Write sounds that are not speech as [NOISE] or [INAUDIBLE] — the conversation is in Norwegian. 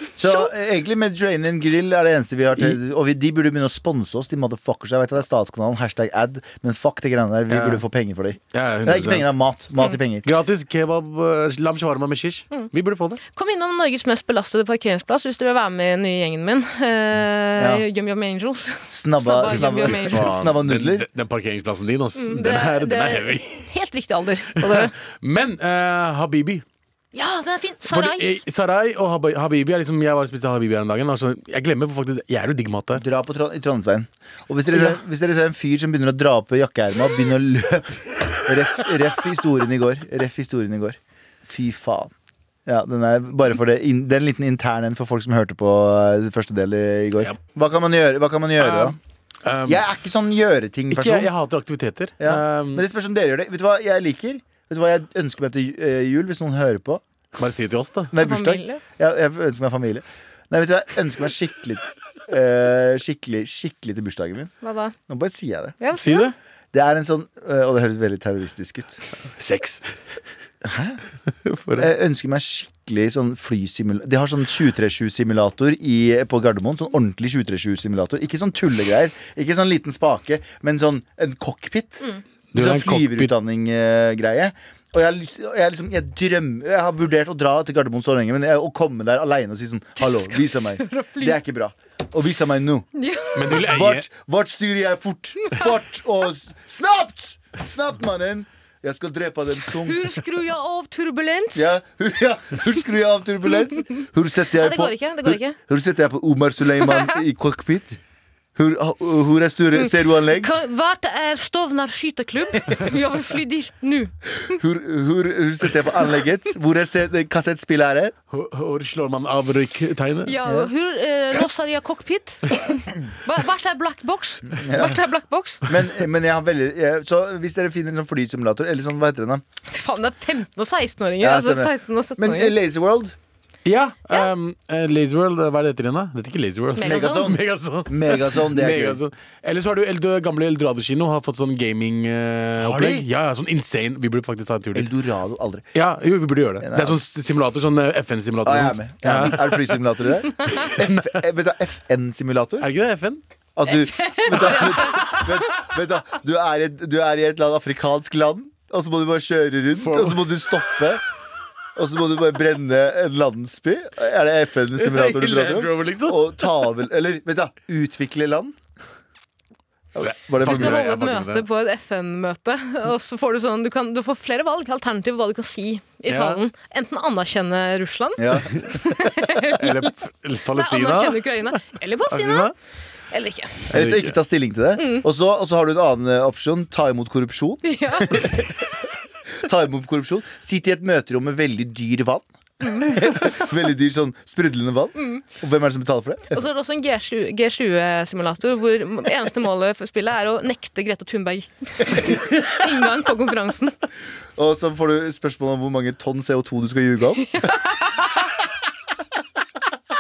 Så eh, egentlig Mediterranean Grill er det eneste vi har til Og vi, de burde begynne å sponse oss, de motherfuckers. Jeg vet at det er statskanalen, hashtag ad, men fuck de greiene der. Vi Ja. burde få penger for de. Ja, Det er ikke penger, det er mat. Mat i penger. Gratis kebab, eh, lam shawarma med kish. Vi burde få det. Kom innom Norges mest belastede parkeringsplass hvis du vil være med i den nye gjengen min. Eh, Ja. Yum Yum Angels. Snabba, Snabba- snabba, Yum Yum snabba, nudler. Den, den parkeringsplassen din, ass. Mm, den, det- er, den er det- heavy. Helt riktig alder på dere. Men eh, Habibi Ja, den er fin! Fordi, Sarais. eh, Sarai og Habi- Habibi er liksom, Jeg var og spiste Habibi her en dag. Altså, jeg glemmer hvor faktisk Jeg er jo digg mat der. Dra på Trond- i Trondheimsveien. Og hvis dere, ser, hvis dere ser en fyr som begynner å dra på jakkeerma, begynn å løpe ref, ref historien i går. Ref historien i går. Fy faen. Ja, den er bare for det, in, det er en liten intern en for folk som hørte på eh, første del i, i går. Ja. Hva kan man gjøre, hva kan man gjøre da? Um, Jeg er ikke sånn ikke, gjøre-ting-person. jeg, jeg hater aktiviteter. Ja. Um, Men det spørs om dere gjør det. Vet du hva jeg liker? Vet du hva jeg ønsker meg til eh, jul, hvis noen hører på? bare si det til oss, da. Nei, bursdag. Familie. Jeg, jeg ønsker meg familie. Nei, vet du hva? Jeg ønsker meg skikkelig, eh, skikkelig, skikkelig til bursdagen min. Hva da? Nå bare sier jeg det. Ja, Si det. Det er en sånn, øh, og det høres veldig terroristisk ut Sex. [LAUGHS] Jeg Eh, ønsker meg skikkelig sånn flysimulator De har sånn 2320-simulator i- på Gardermoen Sånn ordentlig 2320-simulator Ikke sånn tullegreier, ikke sånn liten spake Men sånn en cockpit Du vil ha Sånn en cockpit. flyverutdanning-greie og jeg, har lyst- og jeg, liksom, jeg drømmer Jeg har vurdert å dra til Gardermoen så lenge Men jeg, å komme der alene og si sånn Hallo, visa meg Det er ikke bra Og visa meg nå Men du vil eie Vart, vart styrer jeg fort? Fart og s- snapt! Snapt, mannen! Jeg skal drepe den tung. Hvor skrur jeg av turbulens? Ja, [LAUGHS] hu- ja. Hvor skrur jeg av turbulens? Hvor setter Nei, jeg det på går ikke. det går ikke Hvor setter jeg på Omar Suleiman [LAUGHS] i cockpit? Hvor, hvor er styre- Mm. stereoanlegg? Ka- Hvert er Stovner skyteklubb? Jeg vil fly dit nå. Hvor, hvor, hvor setter jeg på anlegget? Hvor er se- kassettspillere? Hvor- Hvor slår man av røyktegnet? Ja, hvor eh, låser jeg cockpit? Hva- Hvert er black box? Hvert er black box? Men, men jeg har veldig jeg, Så hvis dere finner en sånn flysimulator, eller sånn, hva heter den da? Faen, det er 15- og 16-åringer. Ja, altså stemmer. 16- og Men eh, 17-åringer. Lazy World? Ja. Um, eh, Lazy World, eh, hva er det heter igjen, da? Det heter ikke Lazy World. Megazone. Megazone. Megazone, det er gøy. Megazone. Eller så har du Eldo, gamle Eldorado kino har fått sånn Har de? gaming-opplegg. ja, ja, sånn insane. Vi burde faktisk ta en tur dit. Eldorado, aldri. Ja, jo, vi burde gjøre det. Det er sånn simulator, sånn eh, FN-simulator. Ja, jeg er med. Jeg er, med. er det flysimulator i det? [LAUGHS] F- eh, Vet du, FN-simulator? Er det ikke det FN? At du [LAUGHS] Vent, da. Vent, vent, vent da. Du, er i et, du er i et land, afrikansk land, og så må du bare kjøre rundt, For- og så må du stoppe. Og så må du bare brenne en landsby. Er det FN-simulator du Land prater om? Rover, liksom. Og ta over Eller vent, da. Utvikle land. Var det Du skal for mye? holde et Jeg fucker med møte det. på et FN-møte, og så får du sånn Du, kan, du får flere valg, alternativ hva du kan si i Ja. talen. Enten anerkjenne Russland, Ja. Eller P- eller Nei, Palestina. anerkjenne Ukraina, eller Palestina, eller ikke. Eller ikke ta stilling til det. Og så, og så har du en annen eh, opsjon. Ta imot [LAUGHS] korrupsjon. Ja. Ta imot korrupsjon Sitt i et møterom med veldig dyr vann. [LAUGHS] Veldig dyr sånn sprudlende vann. Og hvem er det som betaler for det? Og så er det også en G20 G20-simulator hvor eneste målet for spillet er å nekte Grete Thunberg [LAUGHS] inngang på konferansen. Og så får du spørsmål om hvor mange tonn CO2 du skal ljuge om.